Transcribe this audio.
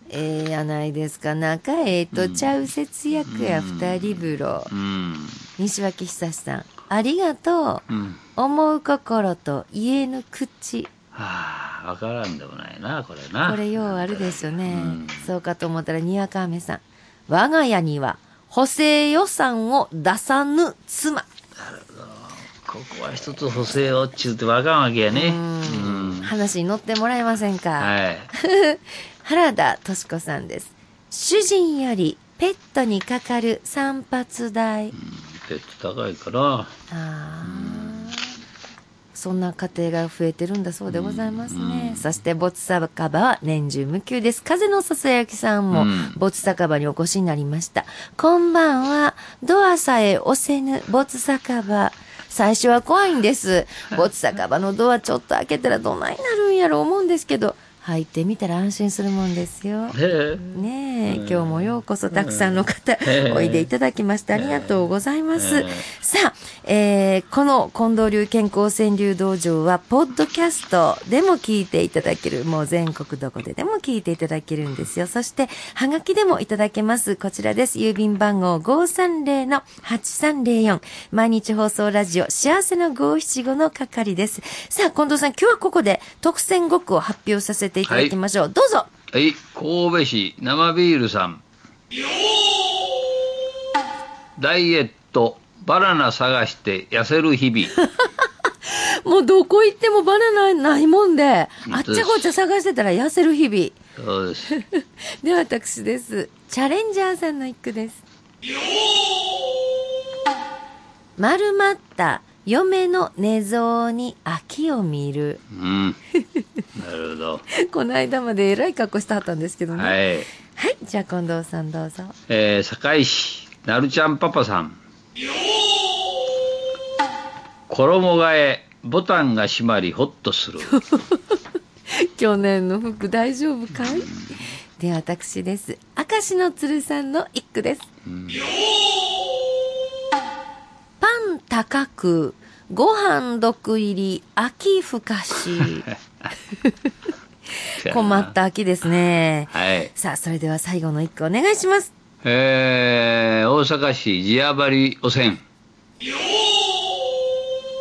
ええやないですか。仲ええとちゃう節約や二人風呂。うん。西脇久さん、ありがとう。うん。思う心と言えぬ口。はあ、わからんでもないな、これな。これようあるですよね。うんそうかと思ったら、にわか雨さん。我が家には補正予算を出さぬ妻。ここは一つ補正をっちゅうてわかんわけやね。うん話に乗ってもらえませんか、はい。原田敏子さんです。主人よりペットにかかる散髪代。ペット高いから。ああ。そんな家庭が増えてるんだそうでございますね。そして、ボツ酒場は年中無休です。風のささやきさんもうん、ボツ酒場にお越しになりました。こんばんは。ドアさえ押せぬ、ボツ酒場。最初は怖いんです。ボツ酒場のドアちょっと開けたらどないなるんやろ思うんですけど、入ってみたら安心するもんですよ。ねえ、今日もようこそたくさんの方、えおいでいただきましてありがとうございます。ええさあ、えーこの近藤流健康川柳道場は、ポッドキャストでも聞いていただける、もう全国どこででも聞いていただけるんですよ。そして、はがきでもいただけます。こちらです。郵便番号530-8304。毎日放送ラジオ、幸せの575の係です。さあ、近藤さん、今日はここで特選5句を発表させていただきましょう。どうぞはい、神戸市生ビールさん。ダイエット、バナナ探して痩せる日々。もうどこ行ってもバナナないもんで、あっちゃこっちゃ探してたら痩せる日々。そうです。では私です。チャレンジャーさんの一句です。丸まった嫁の寝相に秋を見る。うん。なるほど。この間までえらい格好してはったんですけどね。ははい。い。じゃあ近藤さんどうぞ。えー、堺市、なるちゃんパパさん。衣替え、ボタンが閉まり、ホッとする。去年の服大丈夫かい？では私です。明石の鶴さんの一句です。うんパン高く、ご飯毒入り、秋ふかし。困った秋ですね。はい。さあ、それでは最後の一句お願いします。えー、大阪市地屋張汚染。